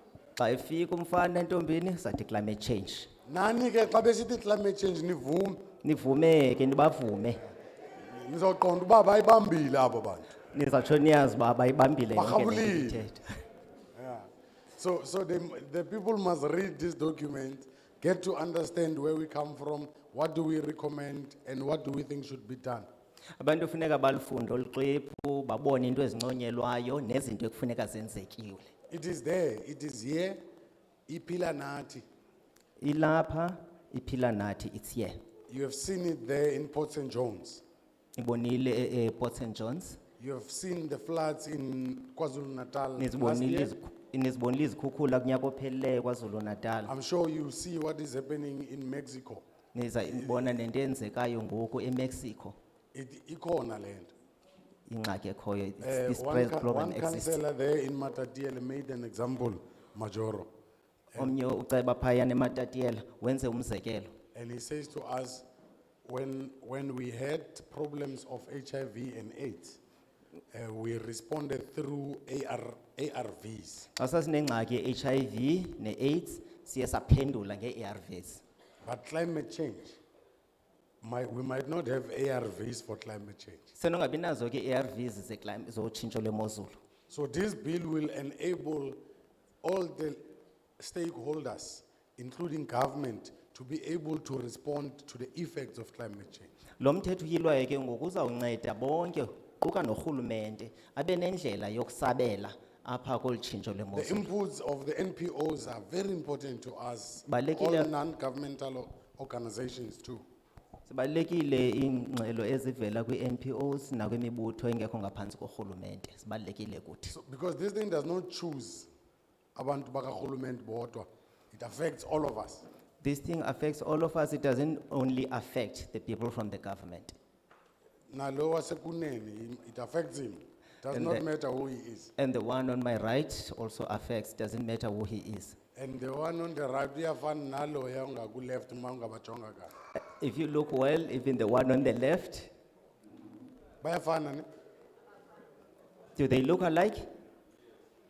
xa efika umfana entombini sathi climate change Nani ke xa besithi climate change nivume, nivumeke nibavume Nizoqonda uba bayibambile abo bantu. nizatsho niyazi uba bayibambile yonke le nto Barhabulile. ithetha So, so the, the people must read this document, get to understand where we come from, what do we recommend, and what do we think should be done. abantu funeka balufunde olu xwebhu babone into ezinconyelwayo nezinto ekufuneka zenzekiwe It is there, it is here, ipila nati. ilapha iphila nathi it's here You have seen it there in Port St. John's. ibonile eport st e-, johns You have seen the floods in KwaZulu Natal. last nizibonile year. izikhu- nizibonile izikhukhula kunyaka opheleleyo kwazulu natal I'm sure you see what is happening in Mexico. nizayibona nento eyenzekayo ngoku emexico It, ikona lento. ingxaki ekhoyo It's- Eh, this one stress ca- program One exists councillor there in Matatiele made an example, Majoro, omnye uceba phayana ematatiyela wenze umzekelo and he says to us, when, when we had problems of HIV and AIDS, uh, we responded through AR, ARVs. xa sasinengxaki ye-hiv ne-aids siye saphendula ngee-arvs But climate change, might, we might not have ARVs for climate change. senongabi nazo ke E i-arvs zotshintsho lwemozulu So this bill will enable all the stakeholders, including government, to be able to respond to the effects of climate change. lo mthetho uyilwayo ke ngoku uzawunceda bonke quka norhulumente abe nendlela yokusabela apha kolu tshintsho The lwemozulu inputs of the NPOs are very important to us, all Balekile- non-governmental o- organizations too. zibalulekile iingxelo ezivela kwii-npos nakwimibutho engekho ngaphantsi korhulumente zibalulekile kuthi So- Because this thing does not choose abantu bakarhulumente bodwa, it affects all of us. this thing affects all of us it doesn't only affect the people from the government Nalo wasekunene, it affects him, does And not the- matter who he is. and the one on my right also affects doesn't matter who he is And the one on the right, uyafana naloya ongakuleft uma ungabajonga kahle. Uh, if you look well even the one on the left Bayafana ne? do they look alike